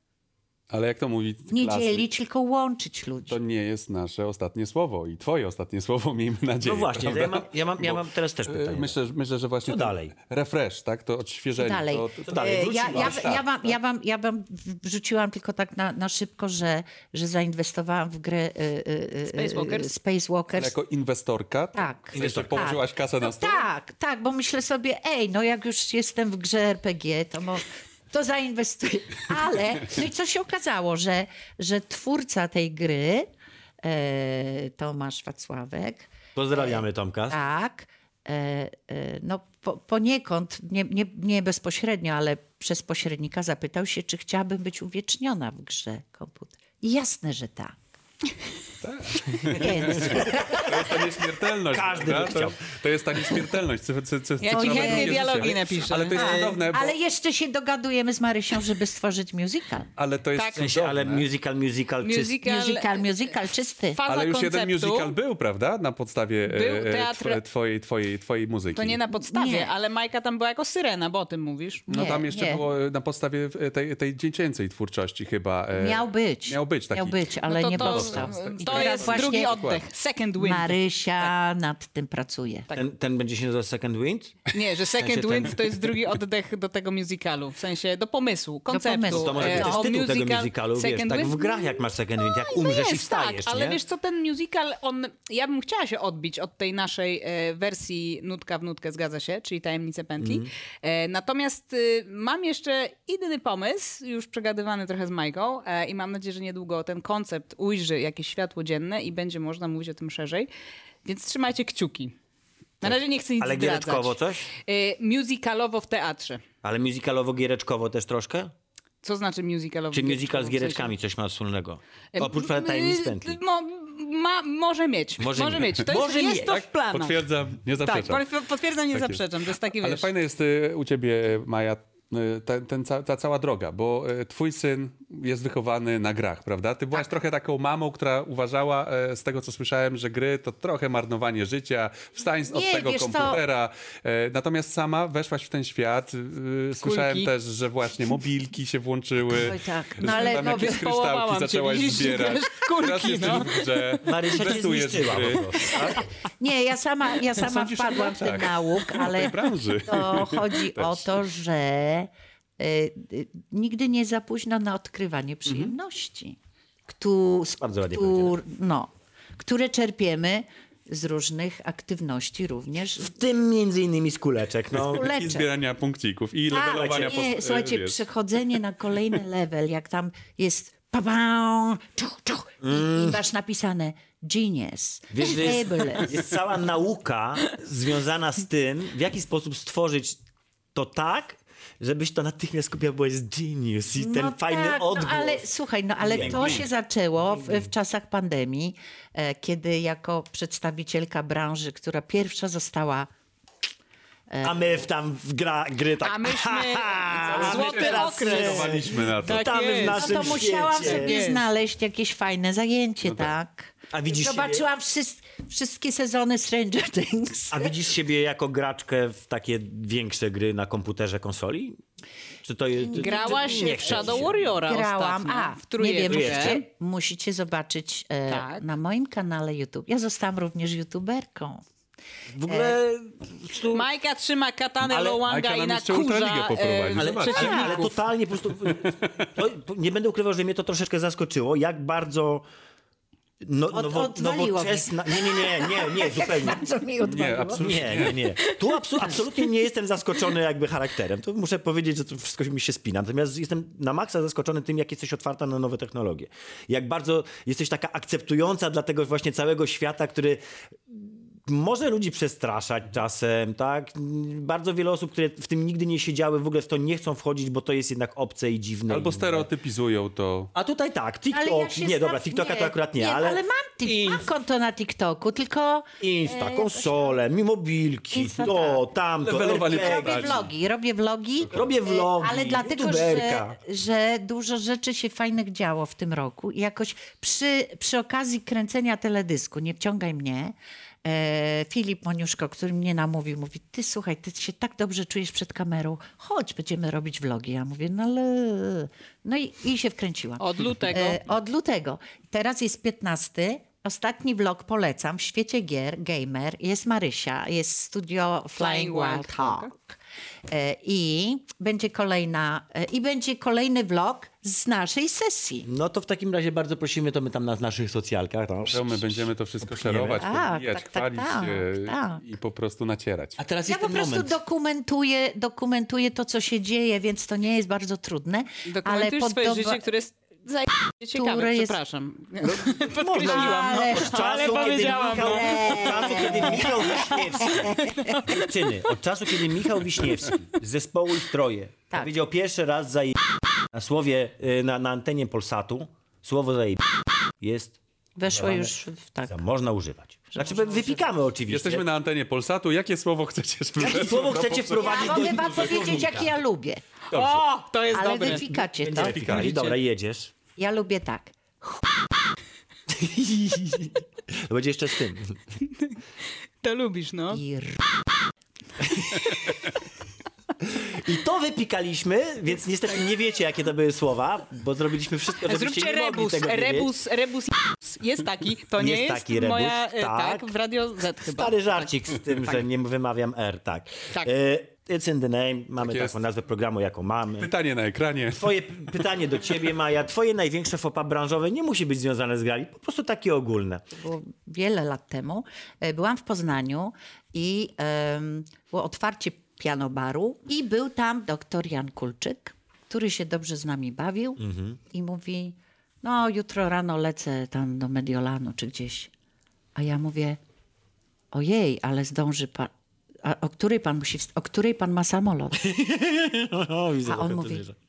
Ale jak to mówi Nie klasyk, dzielić, tylko łączyć ludzi. to nie jest nasze ostatnie słowo i twoje ostatnie słowo, miejmy nadzieję. No właśnie, prawda? ja mam, y, ja mam, ja Bo, mam teraz też e, pytanie. Myślę, że- myślę, że właśnie Co ten dalej? refresh, tak? To odświeżenie. dalej. To, Co dalej? E, Wrócimy. Ja, ja, tak, Start, ja, wam, ja, wam, ja wam wrzuciłam tylko tak na, na szybko, że, że zainwestowałam w grę e, e, e, Spacewalkers? Spacewalkers. jako inwestorka Tak. Jeszcze Inwestorka. położyłaś kasę na No stół? tak, tak, bo myślę sobie, ej, no jak już jestem w grze RPG, to mo, to zainwestuję. Ale, no i co się okazało, że, że twórca tej gry, e, Tomasz Wacławek, Pozdrawiamy Tomka. tak. E, e, no po, poniekąd, nie, nie, nie bezpośrednio, ale przez pośrednika zapytał się, czy chciałabym być uwieczniona w grze komputer. I Jasne, że tak. Więc To jest ta nieśmiertelność. Każdy prawda? by to, chciał. to jest ta nieśmiertelność. Cyf, cyf, cyf, Ja ci cyfrowe chętnie drugie dialogi życie. napiszę. Ale to jest Ale- cudowne, bo, ale, ale jeszcze się dogadujemy z Marysią, żeby stworzyć musical. to jest Tak. W sensie, cudowne. ale musical, musical, czy... Musical, e, Musical, musical, czysty. faza Ale już konceptu, jeden musical był, prawda? Na podstawie e, Był e, teatr- tw- twojej, twojej, twojej muzyki. To nie na podstawie, Nie. ale Majka tam była jako syrena, bo o tym mówisz. No Nie, tam jeszcze nie. było e, na podstawie e, tej, tej dziecięcej twórczości chyba. e, Miał być. Miał być taki. Miał być, ale no to, nie to, powstał. I To teraz jest drugi Tak. oddech, second wind. Marysia nad tym pracuje. Tak. Ten, ten będzie się nazywał Second Wind? Nie, że second sensie Znaczy, ten- wind to jest drugi oddech do tego musicalu, w sensie do pomysłu, konceptu. pomysłu. To może e, być też o tytuł tego musical musicalu, wiesz, Second tak Wind. w grach jak masz Second Wind, jak No umrzesz i jest, tak, wstajesz, ale nie? wiesz co, ten musical, on, ja bym chciała się odbić od tej naszej e, wersji nutka w nutkę, zgadza się, czyli tajemnice pętli. Mhm. E, natomiast y, mam jeszcze inny pomysł, już przegadywany trochę z Majką e, i mam nadzieję, że niedługo ten koncept ujrzy jakieś światło dzienne i będzie można mówić o tym szerzej, więc trzymajcie kciuki. Na razie nie chcę nic Tak. Ale zdradzać. giereczkowo coś? E, musicalowo w teatrze. Ale musicalowo-giereczkowo też troszkę? Co znaczy musicalowo? Czy w musical z teatrze? W sensie- giereczkami coś ma wspólnego? E, Oprócz m- tajemnic y, pętli. Mo, ma, może mieć. Może Może, nie. mieć. To Może tak? jest, nie. jest to w planach. tak? Potwierdzam, nie tak, zaprzeczam. potw- potwierdzam, nie Tak jest. zaprzeczam. To jest taki Ale wiesz. fajna jest y, u ciebie, y, Maja, y, ten, ten, ca- ta cała droga, bo y, twój syn jest wychowany na grach, prawda? Ty Tak. byłaś trochę taką mamą, która uważała, y, z tego co słyszałem, że gry to trochę marnowanie życia, wstań z- od Nie, tego wiesz co? komputera. Y, Natomiast sama weszłaś w ten świat. y, Słyszałem też, że właśnie mobilki się włączyły. Oj, tak. że No, ale tam no, jakieś kryształki wywołałam cię, zaczęłaś widzisz, zbierać. wiesz, kulki, Teraz jesteś no. w grze. Marysia cię inwestujesz w zniszczyła gry. po prostu. Nie, ja sama, ja sama sądzisz, że wpadłam w tak. ten nauk, ale branży. to chodzi o to, że y, y, nigdy nie za późno na Mhm. odkrywanie przyjemności, któ, z, Bardzo ładnie któr, no, które czerpiemy z różnych aktywności również. W tym między innymi z kuleczek, no. Kuleczek. I zbierania punkcików, i Tak, levelowania. nie, e, pos- słuchajcie, wiesz. przechodzenie na kolejny level, jak tam jest pa pa, czu, czu, i, i masz napisane genius, Mm. Wiesz, że jest, fabulous. jest cała nauka związana z tym, w jaki sposób stworzyć to tak, żebyś to natychmiast kupił, bo jest genius i ten fajny tak, odgłos. No ale słuchaj, no ale to się zaczęło w, w czasach pandemii, e, kiedy jako przedstawicielka branży, która pierwsza została A my w tam w gra, gry tak... A myśmy ha, złoty my teraz, okres. e, Pracowaliśmy na to. Tak Witamy w jest. naszym no to musiałam świecie. No sobie Jest. znaleźć jakieś fajne zajęcie, tak. A widzisz e, Zobaczyłam wszys- wszystkie sezony Stranger Things. A widzisz siebie jako graczkę w takie większe gry na komputerze konsoli? Czy to jest... czy- Grałaś czy nie w chcesz Shadow się? Warriora Grałam, ostatnio. a w nie wiem, trójeczkę. musicie, musicie zobaczyć e, Tak. na moim kanale YouTube. Ja zostałam również youtuberką. W E, ogóle... Tu... Majka trzyma katanę Ale- Loanga Majka i nam na jeszcze Ultraligę kurza poprowadzi, e, zobacz. Ale, ale przeciwników. totalnie po prostu. To, to nie będę ukrywał, że mnie to troszeczkę zaskoczyło, jak bardzo. No, Od- nowo, odwaliło nowoczesna. Nie, nie, nie, nie, nie, zupełnie. Co mi Nie, odwaliło? absolutnie. Nie, nie, nie. Tu absu- absolutnie nie jestem zaskoczony jakby charakterem. To muszę powiedzieć, że to wszystko mi się spina. Natomiast jestem na maksa zaskoczony tym, jak jesteś otwarta na nowe technologie. Jak bardzo jesteś taka akceptująca dla tego właśnie całego świata, który może ludzi przestraszać czasem, tak? Bardzo wiele osób, które w tym nigdy nie siedziały, w ogóle w to nie chcą wchodzić, bo to jest jednak obce i dziwne. Albo I- stereotypizują to. A tutaj tak, TikTok, Ale ja się nie, dobra, staw- TikToka to akurat nie, nie ale... ale mam, tik, mam konto na TikToku, tylko Insta, konsole, mobilki, Insta, tak. to, tamto, Levelowanie RPG, podaży. robię vlogi, robię vlogi. Robię e, vlogi, Ale dlatego, youtuberka. że, że dużo rzeczy się fajnych działo w tym roku i jakoś przy, przy okazji kręcenia teledysku, nie wciągaj mnie, E, Filip Moniuszko, który mnie namówił, mówi, ty słuchaj, ty się tak dobrze czujesz przed kamerą, chodź, będziemy robić vlogi. Ja mówię, no ale... No i, i się wkręciłam. Od lutego. E, od lutego. Teraz jest 15. Ostatni vlog polecam w świecie gier, gamer. Jest Marysia, jest studio Flying Wild Hawk. E, I będzie kolejna, e, i będzie kolejny vlog z naszej sesji. No to w takim razie bardzo prosimy, to my tam na naszych socjalkach. No. To my będziemy to wszystko szerować, Tak, podbijać, tak, tak, chwalić tak, e, tak. i po prostu nacierać. A teraz Ja jest po ten prostu moment. dokumentuję, dokumentuję to, co się dzieje, więc to nie jest bardzo trudne. Ale Dokumentujesz swoje podoba- życie, które jest zaje- ciekawe, Które jest- przepraszam. No, Podkreśliłam. no. Ale- Od czasu, Ale kiedy powiedziałam, Michał, od czasu, kiedy Michał Wiśniewski, dziewczyny, od czasu, kiedy Michał Wiśniewski z zespołu Ich Troje Tak. powiedział pierwszy raz zaje... na słowie, y, na, na antenie Polsatu, słowo zaje... jest, Weszło już w tak. za- można używać. Znaczy, wypikamy oczywiście. Jesteśmy na antenie Polsatu. Jakie słowo chcecie? żeby Jakie weszło słowo na chcecie powszechne- wprowadzić Ja do- mogę wam do powiedzieć, słownika? jak ja lubię, O, to jest ale dobre. wypikacie to. Będziemy pikali. Dobra, jedziesz. Ja lubię tak. To będzie jeszcze z tym. To lubisz, no. I r- I to wypikaliśmy, więc niestety nie wiecie, jakie to były słowa, bo zrobiliśmy wszystko, żebyście Zróbcie nie mogli rebus, tego nie wiedzieć. rebus, rebus jest taki, to nie Jest jest, taki rebus, moja, e, tak. tak, w Radio Z chyba. Stary żarcik z tym, że nie wymawiam R, tak. Tak. E, It's in the name, mamy jest. taką nazwę programu, jaką mamy. Pytanie na ekranie. Twoje p- pytanie do ciebie, Maja. Twoje największe fopa branżowe nie musi być związane z grami, po prostu takie ogólne. było wiele lat temu, e, byłam w Poznaniu i em, było otwarcie pianobaru i był tam doktor Jan Kulczyk, który się dobrze z nami bawił i mówi, no jutro rano lecę tam do Mediolanu czy gdzieś. A ja mówię, ojej, ale zdąży pan, a o której pan musi, wst- o której pan ma samolot? O, widzę, A on mówi,